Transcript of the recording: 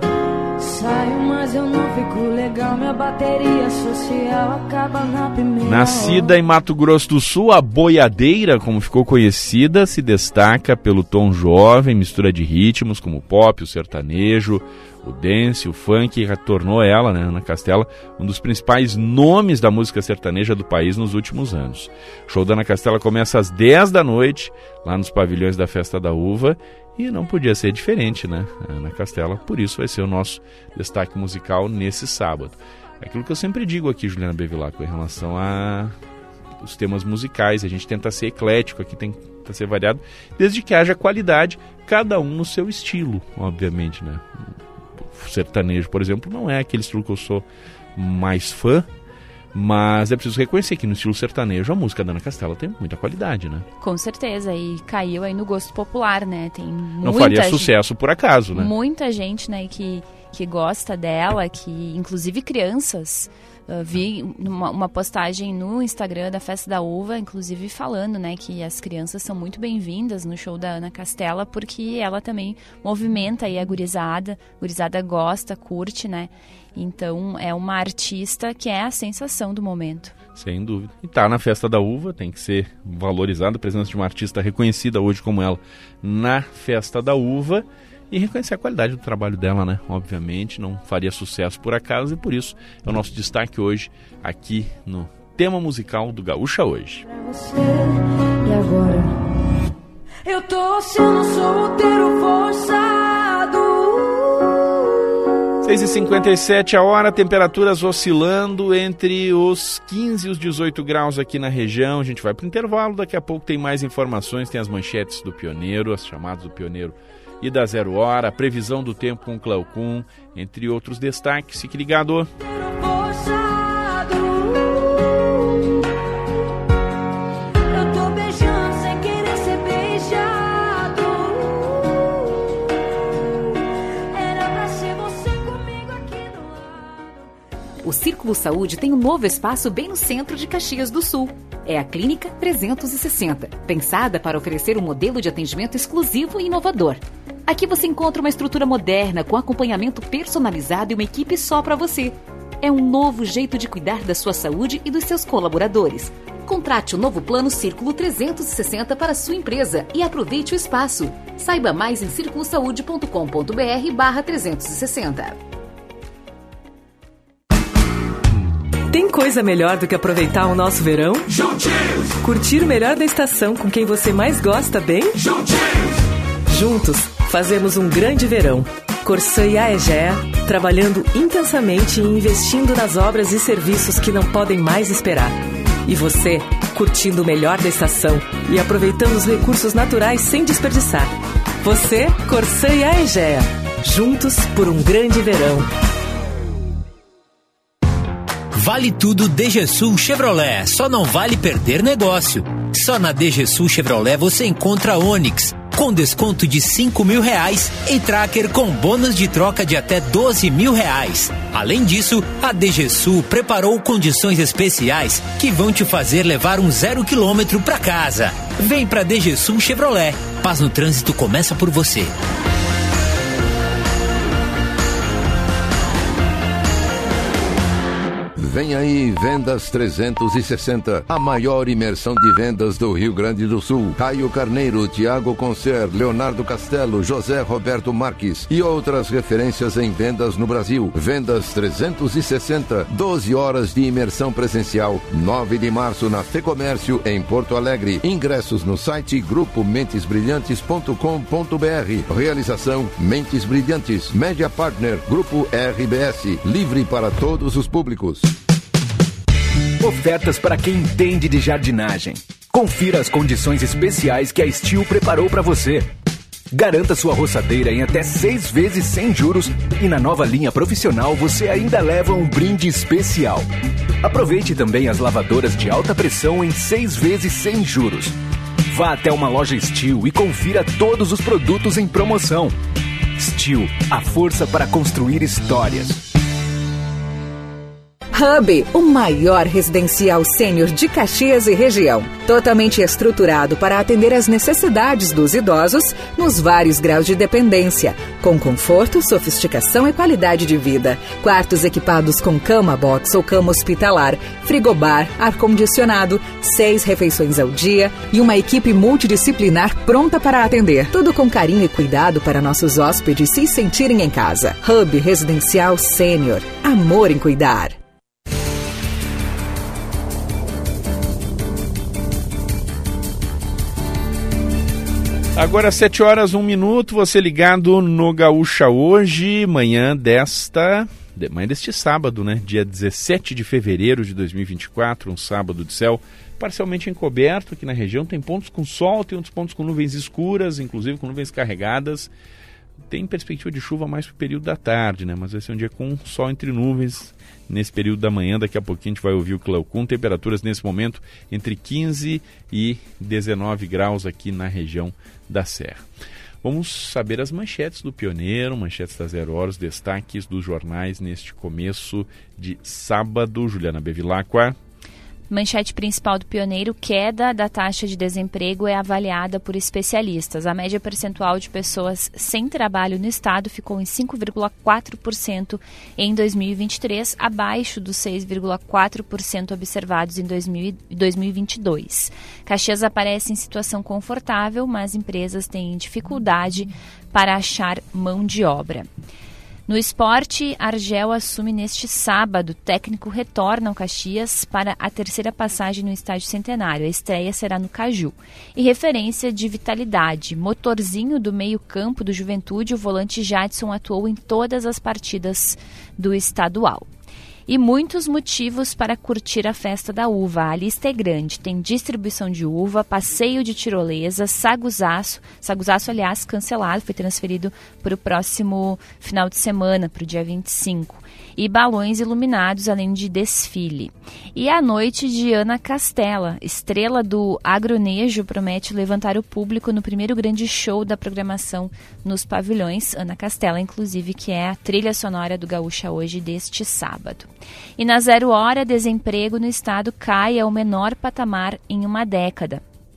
Saio, mas eu não fico legal, minha bateria social acaba na primeira. Nascida em Mato Grosso do Sul, a boiadeira, como ficou conhecida, se destaca pelo tom jovem, mistura de ritmos como o pop, o sertanejo, o dance, o funk, tornou ela, né, Ana Castela, um dos principais nomes da música sertaneja do país nos últimos anos. O show da Ana Castela começa às 10 da noite, lá nos pavilhões da Festa da Uva, e não podia ser diferente, né, Ana Castela, por isso vai ser o nosso destaque musical nesse sábado. Aquilo que eu sempre digo aqui, Juliana Bevilacqua, em relação a os temas musicais, a gente tenta ser eclético, aqui tenta ser variado, desde que haja qualidade, cada um no seu estilo, obviamente, né? Sertanejo, por exemplo, não é aquele estilo que eu sou mais fã, mas é preciso reconhecer que no estilo sertanejo a música da Ana Castela tem muita qualidade, né? Com certeza, e caiu aí no gosto popular, né? Tem Não faria sucesso por acaso, né? Muita gente, né, que, que gosta dela, que inclusive crianças Uh, vi uma, uma, postagem no Instagram da Festa da Uva, inclusive falando, né, que as crianças são muito bem-vindas no show da Ana Castela, porque ela também movimenta aí a gurizada, a gurizada gosta, curte, né? Então é uma artista que é a sensação do momento. Sem dúvida. E tá na Festa da Uva, tem que ser valorizada a presença de uma artista reconhecida hoje como ela na Festa da Uva e reconhecer a qualidade do trabalho dela, né? Obviamente, não faria sucesso por acaso e por isso é o nosso destaque hoje aqui no tema musical do Gaúcha hoje. Você, e agora? Eu tô sendo solteiro forçado. 6h57 a hora, temperaturas oscilando entre os 15 e os 18 graus aqui na região. A gente vai para o intervalo, daqui a pouco tem mais informações, tem as manchetes do Pioneiro, as chamadas do Pioneiro e da Zero Hora, a previsão do tempo com Cleocum, entre outros destaques. Fique ligado. O Círculo Saúde tem um novo espaço bem no centro de Caxias do Sul. É a Clínica 360, pensada para oferecer um modelo de atendimento exclusivo e inovador. Aqui você encontra uma estrutura moderna com acompanhamento personalizado e uma equipe só para você. É um novo jeito de cuidar da sua saúde e dos seus colaboradores. Contrate o novo plano Círculo 360 para sua empresa e aproveite o espaço. Saiba mais em circulosaude.com.br barra 360. Tem coisa melhor do que aproveitar o nosso verão? Juntinhos! Curtir o melhor da estação com quem você mais gosta bem? Juntinhos! Juntos, fazemos um grande verão. Corsã e Aegea, trabalhando intensamente e investindo nas obras e serviços que não podem mais esperar. E você, curtindo o melhor da estação e aproveitando os recursos naturais sem desperdiçar. Você, Corsã e a Egea. Juntos por um grande verão. Vale tudo DG Sul Chevrolet, só não vale perder negócio. Só na DG Sul Chevrolet você encontra Onix, com desconto de 5 mil reais e Tracker com bônus de troca de até 12 mil reais. Além disso, a DG Sul preparou condições especiais que vão te fazer levar um zero quilômetro para casa. Vem pra DG Sul Chevrolet. Paz no trânsito começa por você. Vem aí Vendas 360, a maior imersão de vendas do Rio Grande do Sul. Caio Carneiro, Tiago Concer, Leonardo Castelo, José Roberto Marques e outras referências em vendas no Brasil. Vendas 360, 12 horas de imersão presencial. 9 de março na Fecomércio em Porto Alegre. Ingressos no site grupomentesbrilhantes.com.br. Realização Mentes Brilhantes, Média Partner, Grupo RBS, livre para todos os públicos. Ofertas para quem entende de jardinagem. Confira as condições especiais que a Steel preparou para você. Garanta sua roçadeira em até seis vezes sem juros e na nova linha profissional você ainda leva um brinde especial. Aproveite também as lavadoras de alta pressão em seis vezes sem juros. Vá até uma loja Steel e confira todos os produtos em promoção. Steel, a força para construir histórias. Hub, o maior residencial sênior de Caxias e região. Totalmente estruturado para atender às necessidades dos idosos nos vários graus de dependência, com conforto, sofisticação e qualidade de vida. Quartos equipados com cama box ou cama hospitalar, frigobar, ar-condicionado, seis refeições ao dia e uma equipe multidisciplinar pronta para atender. Tudo com carinho e cuidado para nossos hóspedes se sentirem em casa. Hub Residencial Sênior. Amor em cuidar. Agora, 7 horas, 1 minuto, você ligado no Gaúcha hoje, manhã desta. Manhã deste sábado, né? Dia 17 de fevereiro de 2024, um sábado de céu parcialmente encoberto aqui na região. Tem pontos com sol, tem outros pontos com nuvens escuras, inclusive com nuvens carregadas. Tem perspectiva de chuva mais para o período da tarde, né? Mas vai ser um dia com sol entre nuvens nesse período da manhã. Daqui a pouquinho a gente vai ouvir o Cleocum. Temperaturas nesse momento entre 15 e 19 graus aqui na região da Serra. Vamos saber as manchetes do Pioneiro, manchetes da Zero Hora, os destaques dos jornais neste começo de sábado. Juliana Bevilacqua. Manchete principal do pioneiro: queda da taxa de desemprego é avaliada por especialistas. A média percentual de pessoas sem trabalho no estado ficou em 5,4% em 2023, abaixo dos 6,4% observados em 2022. Caxias aparece em situação confortável, mas empresas têm dificuldade para achar mão de obra. No esporte, Argel assume neste sábado. O técnico retorna ao Caxias para a terceira passagem no Estádio Centenário. A estreia será no Caju. E referência de vitalidade. Motorzinho do meio-campo do Juventude, o volante Jadson atuou em todas as partidas do estadual e muitos motivos para curtir a festa da uva. A lista é grande. Tem distribuição de uva, passeio de tirolesa, saguzaço. Saguzaço, aliás, cancelado, foi transferido para o próximo final de semana, para o dia 25 e balões iluminados, além de desfile. E a noite de Ana Castela, estrela do agronejo, promete levantar o público no primeiro grande show da programação nos pavilhões. Ana Castela, inclusive, que é a trilha sonora do Gaúcha hoje deste sábado. E na zero hora, desemprego no estado cai ao menor patamar em uma década.